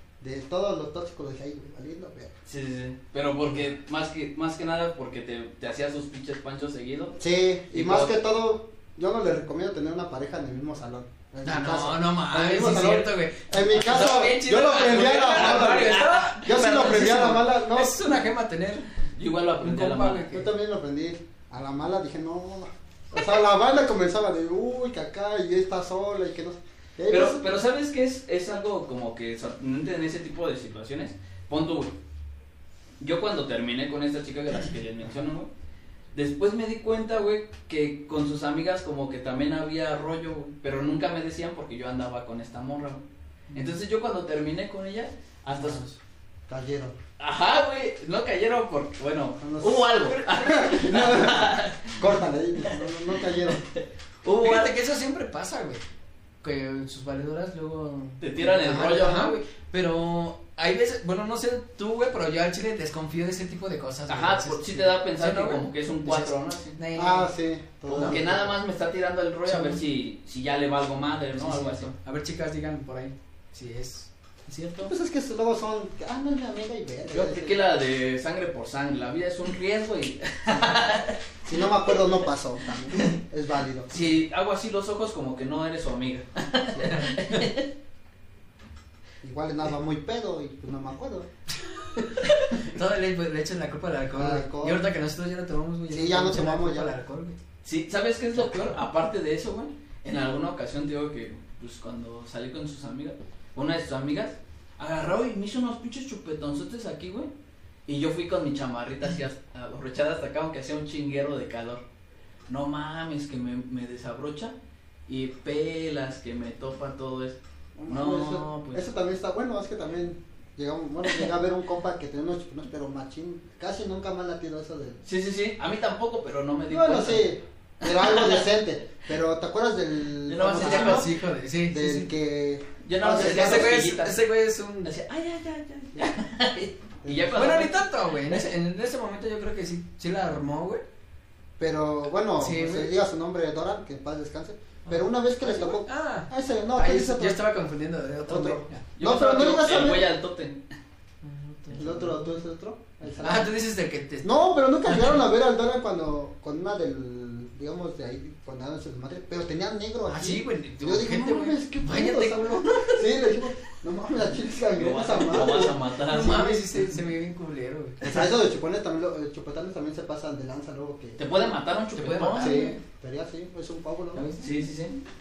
De todos los tóxicos lo dejé ahí, güey, valiendo, güey. Sí, sí, sí. Pero porque, más que, más que nada, porque te, te hacías sus pinches panchos seguido. Sí, y, Y más todo- que todo, yo no les recomiendo tener una pareja en el mismo salón. En Ah, mi No, caso. no En el mames, sí mismo es salón. cierto, güey. En mi caso, Estaba bien chido, yo lo güey, aprendí a porque la era mala, barrio, güey. estaba- Yo sí lo aprendí a la mala, no. Es una gema tener. Yo igual lo aprendí a la compa, mala. güey, que- Yo también lo aprendí. A la mala dije, no. O sea, la banda comenzaba de, uy, que acá y está sola y que no sé. Eh, Pero, pues, pero ¿sabes qué es? Es algo como que sorprendente en ese tipo de situaciones. Pon tú, güey. Yo cuando terminé con esta chica que las que les menciono, güey, después me di cuenta, güey, que con sus amigas como que también había rollo, güey, pero nunca me decían porque yo andaba con esta morra, Mm. güey. Entonces yo cuando terminé con ella, hasta sus... Cayeron. Ajá, güey, no cayeron porque, bueno, No sé. hubo algo, Córtale ahí, no, no cayeron. hubo algo. Fíjate que eso siempre pasa, güey. Que sus valedoras luego. Te tiran el rollo, Ajá, ¿no? güey. Pero hay veces, bueno, no sé tú, güey, pero yo al chile desconfío de ese tipo de cosas. güey. Ajá, Entonces, por- sí te da a pensar sí, que ¿no, güey? como que es un Dices, 4, ¿no? Así. "Nee". Ah, sí. Como que totalmente. nada más me está tirando el rollo a ver si, si ya le valgo madre, Sí, ¿no? Algo sí, así. sí. A ver, chicas, digan por ahí si es cierto. Pues es que luego son. Ah, no es mi amiga y ver. Yo creo que la de sangre por sangre, la vida es un riesgo y Si no me acuerdo, no pasó. También. Es válido. si hago así los ojos como que no eres su amiga. Igual andaba muy pedo y pues no me acuerdo. Todo le, pues, le echan la culpa al alcohol. Al güey. alcohol. Y ahorita que nosotros ya no tomamos, güey. Sí, le ya no echan la tomamos, culpa ya. al alcohol, güey. Sí, ¿sabes qué es lo peor? Aparte de eso, güey, en alguna ocasión te digo que pues cuando salí con sus amigas, una de sus amigas agarró y me hizo unos pinches chupetonzotes aquí, güey. Y yo fui con mi chamarrita así hasta- abrochada hasta acá, aunque hacía un chinguero de calor. No mames, que me, me desabrocha y pelas que me topa todo eso. No, eso, pues. eso también está bueno, es que también llegamos, bueno, llegué a ver un compa que tenía unos chupones, pero machín, casi nunca más latido eso de... Sí, sí, sí, a mí tampoco, pero no me di Bueno, cuenta. sí, pero algo decente, pero ¿te acuerdas del... Yo nada más famoso, sentía Ah, ¿no? sí, hijo de. Sí, sí, Del sí. que... Yo nada más Ese- sentía Ese güey, es, cosquillitas. ese güey es un. Decía, ay, ay, ay, ay, ay. Y ya cuando. Bueno, ni tanto, güey. En ese, en ese momento yo creo que sí, sí la armó, güey. Pero bueno, Sí, se güey. diga su nombre, Doran, que en paz descanse, pero una vez que les tocó... Ah, Ah, ese, no, ahí que es- ese otro, yo estaba confundiendo de otro. Otro. güey. Yo No, pero pensaba no que ibas a El ver. güey al tote. el otro, tú ese otro, el Ah, salado. tú dices del que te. No, pero nunca llegaron a ver al Doran cuando, con una del, digamos, de ahí, cuando daban su madre, pero tenía negro Ah, sí, güey. Yo dije, gente, no mames, qué pedo, Váyate, güey. cabrón. Sí, le dijimos, no mames, la chica se Lo sangró vas esa a, lo vas madre. a matar. No sí. mames, sí, se, se me ve bien culero, güey. O sea, eso de chupones también, lo- eh, chupetones también se pasan de lanza luego que... Te puede matar un Te puede chupetón. matar. Sí, estaría así, es un pavo, ¿no? Sí, sí, sí.